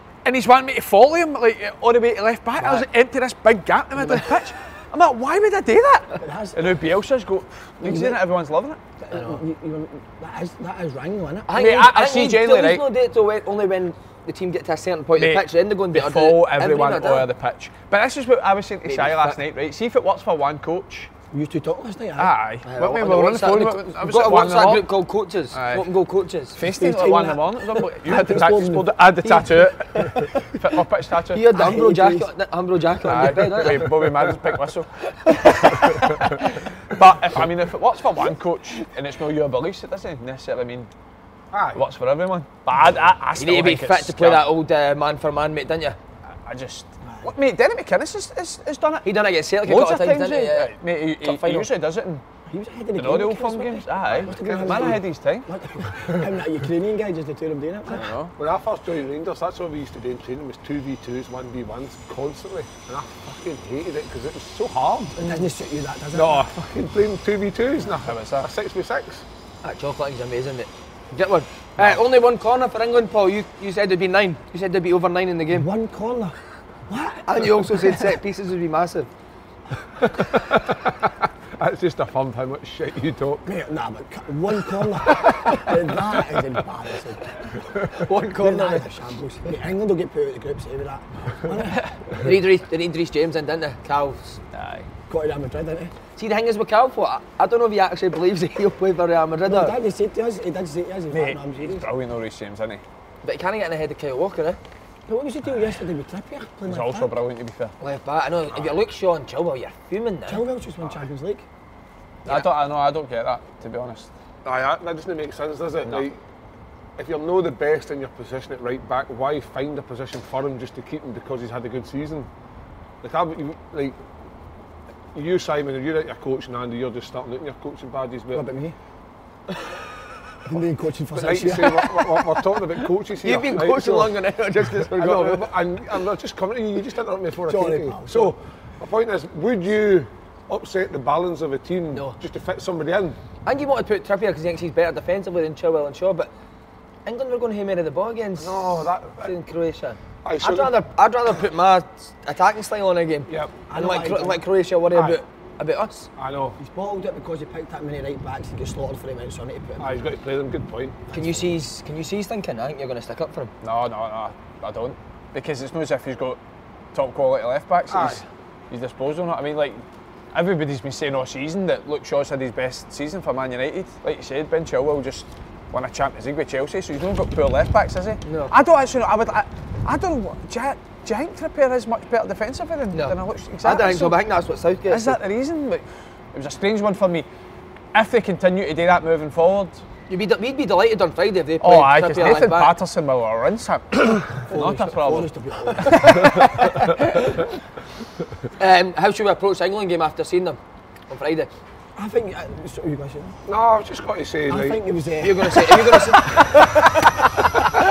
And he's wanting me to follow him like all the way to left back. I was like, empty this big gap in the middle of the pitch. I'm like, why would I do that? has- And now Bielsa's go, Leeds in it, everyone's loving it. You, you, that is that is wrangling, isn't it? I Mate, think I- I think see he- generally, There's no right? date till when, only when the team get to a certain point of the Mate, pitch, then they're going to they do it. follow Everyone everyone did it. over the pitch. But this is what I was saying to Mate, Sai they last fuck- night, right? See if it works for one coach. You two talked last night, aye? Aye. Aye, What we On were on the WhatsApp phone. group- I We've was got a at one in the WhatsApp morning. group called Coaches. Aye. Open Goal Coaches. Feisty at team one in that- the morning. it was unbelievable. You had the That's tattoo. golden. I had the tattoo. Fit my pitch tattoo. He had the I hate Umbro these. jacket, the Umbro jacket on Aye, your bed, didn't he? wait, Bobby Madden's big whistle. but if I mean, if it works for one coach and it's not your beliefs, it doesn't necessarily mean Aye. it works for everyone. But I, I, I You still need to be think it's fit to play scam. that old uh, man for man, mate, didn't you? I just, what, mate, Denny McInnes has, has, has done it. He done it against Celtic a Loads couple of of times, didn't times, he? Yeah. eh? mate. He, Cup he, he final. usually does it in, He was ahead of the in game. all the old wasn't he? firm games. Aye, Must have been man, I had these time. What? Him, that Ukrainian guy, just the two of them doing it. When I first joined Rangers, that's all we used to do in training was 2v2s, 1v1s constantly. And I fucking hated it because it was so hard. It doesn't suit you, that, does it? No, Fucking playing 2v2s now. How was that? A 6v6. That Ah, chocolate is amazing, mate. Get one. Uh, only one corner for England, Paul. You, you said there'd be nine. You said there'd be over nine in the game. One corner. What? And you also said set pieces would be massive. That's just a thumb how much shit you talk. Mate, nah, but cut one corner. that is embarrassing. One That corner. is a shambles. Mate, England will get put out of the group save with that. they, need, Reece- they need Reece James in, didn't they? Calves. aye. Got to Real Madrid, didn't he? See, the thing is with Calv, what, I, I don't know if he actually believes that he'll play for Real Madrid, No, or- Dad, he said to us, he did say to us, he's like, Mate, no, I'm he's serious. brilliant, though, Reece James, isn't he? but he can't get in the head of Kyle Walker, eh? But what was the deal yesterday with Trippier? Playing He's like also that? brilliant, to be fair. Left back. I know, if you look Shaw and Chilwell, you're fuming now. Chilwell just won Champions League. I don't, I know, I don't get that, to be honest. Aye, that, that doesn't make sense, does it? Like, if you're no the best in your position at right back, why find a position for him just to keep him because he's had a good season? Like, I, would- like you, Simon, and you're out your coaching, Andy, you're just starting out in your coaching badges. But, What about me? I've been doing coaching for but like six you years. say, we're, we're, we're talking about coaches here. You've been right? coaching So- longer than I just as I know, but I'm, I'm not just coming to you, you just interrupt me before Sorry, I came to pal, you. So, my point is, would you upset the balance of a team No. just to fit somebody in? And you want to put Trippier because he thinks he's better defensively than Chilwell and Shaw, but England were going to have many of the ball against No, that- in Croatia. Aye, so I'd the- rather I'd rather put my attacking style on again. Yep. And I know let, what Cro- you let Croatia worry Aye. about about us. I know. He's bottled it because he picked that many right backs and get slaughtered for the amount of sun he put in. Ah, he's got to play them, good point. Can you see? His, can you see his thinking? I think you're going to stick up for him. No, no, no, I don't. Because it's not as if he's got top quality left backs at his, Aye. his disposal. Not, I mean, like everybody's been saying all season that Luke Shaw's had his best season for Man United. Like you said, Ben Chilwell just won a Champions League with Chelsea, so he's not got poor left backs, has he? No. I don't actually. know. I would. I, I don't. know what- Do you, do you think Trippier is much better defensively than, No, than I looked? I don't think so. But I think that's what Southgate. Is that the reason? Like, it was a strange one for me. If they continue to do that moving forward, You'd be, de- we'd be delighted on Friday if they played oh, aye, because Trippier like Nathan that. Patterson will rinse him. Not a problem. Honest to be honest. Um, how should we approach the England game after seeing them on Friday? I think uh, so you guys. saying? No, I've just got to say, I like, think it was. You're Uh, going to say. You're going to